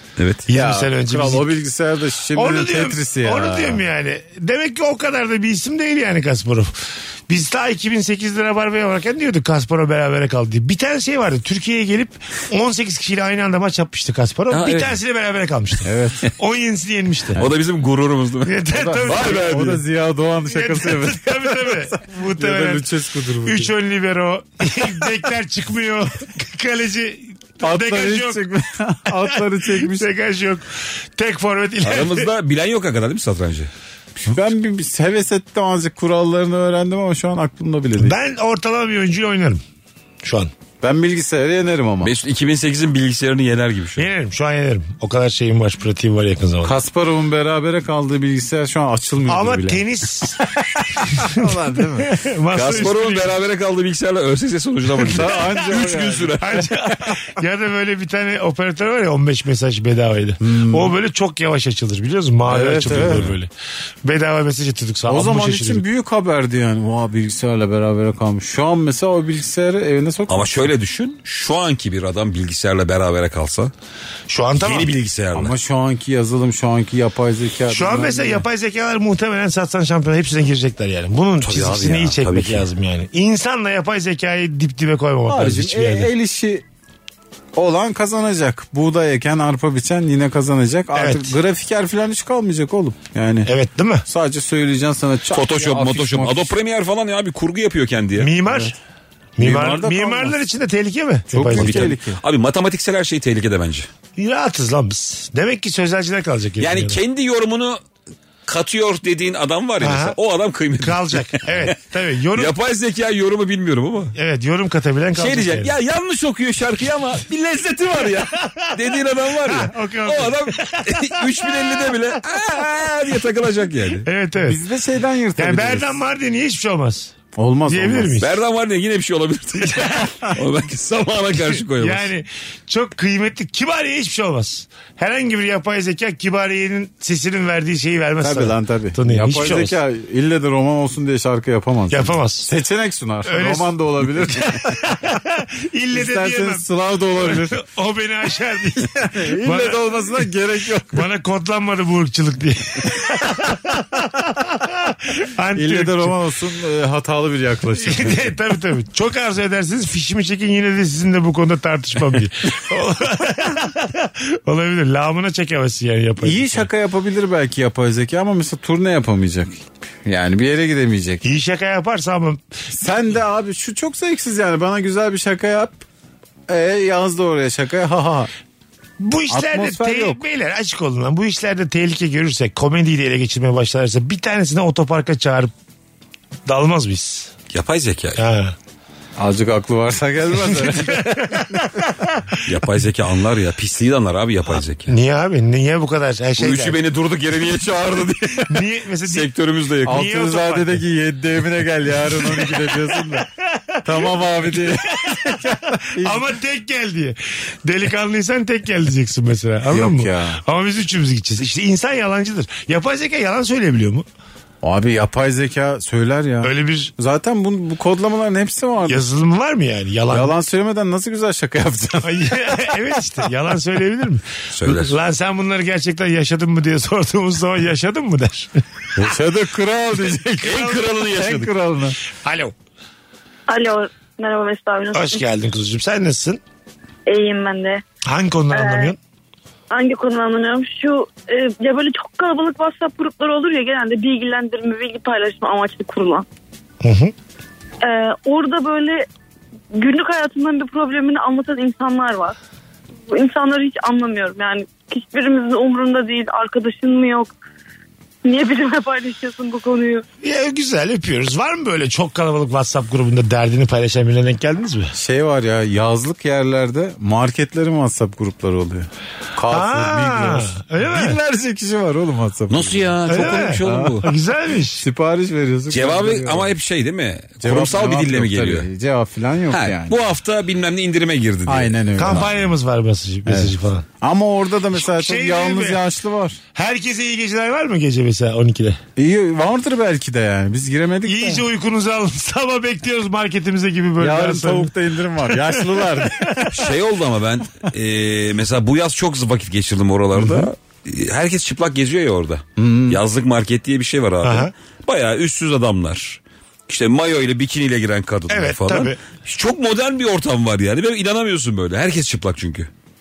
evet. 20 sene önce. Kral biz- o bilgisayar da şimdi Onu diyorum, Tetris'i ya. onu diyorum yani. Demek ki o kadar da bir isim değil yani Kasparov. Biz daha 2008'de Rabarba'ya varken diyorduk Kasparov berabere kaldı diye. Bir tane şey vardı. Türkiye'ye gelip 18 kişiyle aynı anda maç yapmıştı Kasparov. Ha, bir evet. tanesiyle berabere kalmıştı. Evet. 17'sini yenmişti. O da bizim gururumuzdu. Yeter tabii. O da Ziya Doğan şakası Tabii evet. tabii. Ya da Muhtemelen. Lüçescu'dur bu. Üç ön libero. Bekler çıkmıyor. Kaleci. Atları, Dekaj yok. hiç çekme- Atları çekmiş. Dekaj yok. Tek forvet ileride. Aramızda bilen yok hakikaten değil mi satrancı? Ben bir, bir heves ettim azıcık kurallarını öğrendim ama şu an aklımda bile değil. Ben, Ben ortalama bir oyuncuyla oynarım. Şu an. bilgisayarı yenerim ama. Mesut 2008'in bilgisayarını yener gibi şu an. Yenerim. Şu an yenerim. O kadar şeyim var. Pratiğim var yakın zamanda. Kasparov'un berabere kaldığı bilgisayar şu an açılmıyor Ama bile. tenis. değil mi? masa Kasparov'un üstü- berabere kaldığı bilgisayarla ÖSS sonucuna bakacağız. Anca 3 gün süre. Anca- ya da böyle bir tane operatör var ya 15 mesaj bedavaydı. O böyle çok yavaş açılır biliyor musun? Mavi Hmm. Evet, açılıyor evet. böyle. Bedava mesaj atıyorduk sağ O olun, zaman şaşırıyorduk. için büyük haberdi yani. Oha bilgisayarla berabere kalmış. Şu an mesela o bilgisayarı evine sok. Ama şöyle şöyle düşün. Şu anki bir adam bilgisayarla berabere kalsa. Şu an tamam. Yeni bilgisayarla. Ama şu anki yazılım şu anki yapay zeka. Şu an bilmem mesela ne. yapay zekalar muhtemelen satsan şampiyonu hepsine girecekler yani. Bunun çizgisini abi ya, iyi tabii çekmek ki. lazım yani. İnsanla yapay zekayı dip dibe koymamak lazım Abicim, hiçbir e- yerde. el işi olan kazanacak. Buğday eken, arpa biçen yine kazanacak. Artık Evet. grafiker falan hiç kalmayacak oğlum. Yani Evet değil mi? sadece söyleyeceksin sana. çat Photoshop, diye afiş Photoshop. mafiş. Adobe Premiere falan ya bir kurgu yapıyor kendi ya. Mimar. Mimar, Mimar da mimarlar kalmaz. için de tehlike mi? Yapay büyük zeka. tehlike. Abi matematiksel her şey tehlikede bence. Rahatız lan biz. Demek ki sözelciler kalacak. Yani yarın. kendi yorumunu katıyor dediğin adam var ya Aha. mesela, o adam kıymetli. kalacak. Evet tabii. Yorum, Yapay zeka yorumu bilmiyorum ama. evet yorum katabilen kalacak. Şey diyeceğim yani. ya yanlış okuyor şarkıyı ama bir lezzeti var ya. Dediğin adam var ya. Ha, okey, okey. o adam 3050'de bile "Aa!" diye takılacak yani. Evet evet. Biz de şeyden yani yırtabiliriz. Berdan var diye niye hiçş şey olmaz? Olmaz Diyebilir olmaz. miyiz? Berdan var diye yine bir şey olabilir. Onu belki zamana şey karşı koyamaz. Yani çok kıymetli. Kibariye hiçbir şey olmaz. Herhangi bir yapay zeka kibariyenin sesinin verdiği şeyi vermez. Tabii sana. lan tabii. Tanıyor. Hiçbir Yapay şey olmaz. zeka ille de roman olsun diye şarkı yapamaz. Yapamaz. Seçenek sunar. Öyle- Roman da olabilir. İlle de diyemem. İsterseniz Slav da olabilir. O beni aşar diye. İlle de olmasına gerek yok. Bana kodlanmadı bu ırkçılık diye. Anti İlle de ırkçı. roman olsun e, hatalı bir yaklaşım. tabii tabii. Çok arzu edersiniz. Fişimi çekin yine de sizinle bu konuda tartışmam diye. Olabilir. Lağmına çekemezsin yani yapay. İyi zeka. şaka yapabilir belki yapay zeka ama mesela turne yapamayacak. Yani bir yere gidemeyecek. İyi şaka yaparsa ama Sen de abi şu çok zevksiz yani bana güzel bir şaka yap. E, yaz da oraya şakaya ha ha. bu işlerde Atmosfer tehlike yok. beyler açık olun lan. Bu işlerde tehlike görürsek komediyi de ele geçirmeye başlarsa bir tanesini otoparka çağırıp dalmaz biz. Yapay zeka. Ha. Azıcık aklı varsa gelmez. Yapay zeka anlar ya. Pisliği de anlar abi yapay zeka. Niye abi? Niye bu kadar her Bu şey? üçü beni durduk yere niye çağırdı diye. Niye mesela di- Sektörümüz de yakın. Niye otopark? Altınzade'deki yedi evine gel yarın 12'de diyorsun da. tamam abi diye. ama tek gel diye. Delikanlıysan tek gel diyeceksin mesela. Anladın Yok mı? ya. Ama biz üçümüz gideceğiz. İşte insan yalancıdır. Yapay zeka yalan söyleyebiliyor mu? Abi yapay zeka söyler ya. Öyle bir Zaten bu, bu kodlamaların hepsi vardı. yazılım var mı yani? Yalan. Yalan söylemeden nasıl güzel şaka yapacaksın? evet işte yalan söyleyebilir mi? Söyler. Lan sen bunları gerçekten yaşadın mı diye sorduğumuz zaman yaşadın mı der. Yaşadık kral diyecek. En kralını En yaşadık. kralını. Alo. Alo. Merhaba Mesut abi nasılsın? Hoş geldin kuzucuğum. Sen nasılsın? İyiyim ben de. Hangi konuları Ee, anlamıyorsun? Hangi konu anlıyorum? Şu e, ya böyle çok kalabalık WhatsApp grupları olur ya genelde bilgilendirme, bilgi paylaşma amaçlı kurulan. Hı hı. E, orada böyle günlük hayatından bir problemini anlatan insanlar var. Bu insanları hiç anlamıyorum. Yani hiçbirimizin umurunda değil. Arkadaşın mı yok? Niye bizimle paylaşıyorsun bu konuyu? Ya güzel öpüyoruz. Var mı böyle çok kalabalık WhatsApp grubunda derdini paylaşan birine denk geldiniz mi? Şey var ya yazlık yerlerde marketlerin WhatsApp grupları oluyor. Carrefour, Aa, Migros. öyle mi? Binlerce kişi var oğlum WhatsApp. Nasıl ya? Çok Öyle mi? komik bir şey olur bu. Güzelmiş. Sipariş veriyorsun. Cevabı gönderiyorlar. ama hep şey değil mi? Cevap Kurumsal bir cevap dille mi yok geliyor? tabii. Cevap falan yok Ha, yani. Bu hafta bilmem ne indirime girdi diye. Aynen öyle. Kampanyamız var mesajı, mesajı falan. Ama orada da mesela Şey çok değil yalnız mi? yaşlı var. Herkese iyi geceler var mı gece mesela 12'de? İyi vardır belki de yani. Biz giremedik de. İyice uykunuzu alın. Sabah bekliyoruz marketimize gibi böyle. Yarın biraz sonra. tavukta indirim var. Yaşlılar. Şey oldu ama ben e, mesela bu yaz çok vakit geçirdim oralarda. E, Herkes çıplak geziyor ya orada. Yazlık market diye bir şey var abi. Aha. Bayağı üstsüz adamlar. İşte mayo ile bikiniyle giren kadınlar Evet, falan. tabii. Çok modern bir ortam var yani. Böyle inanamıyorsun böyle. Herkes çıplak çünkü.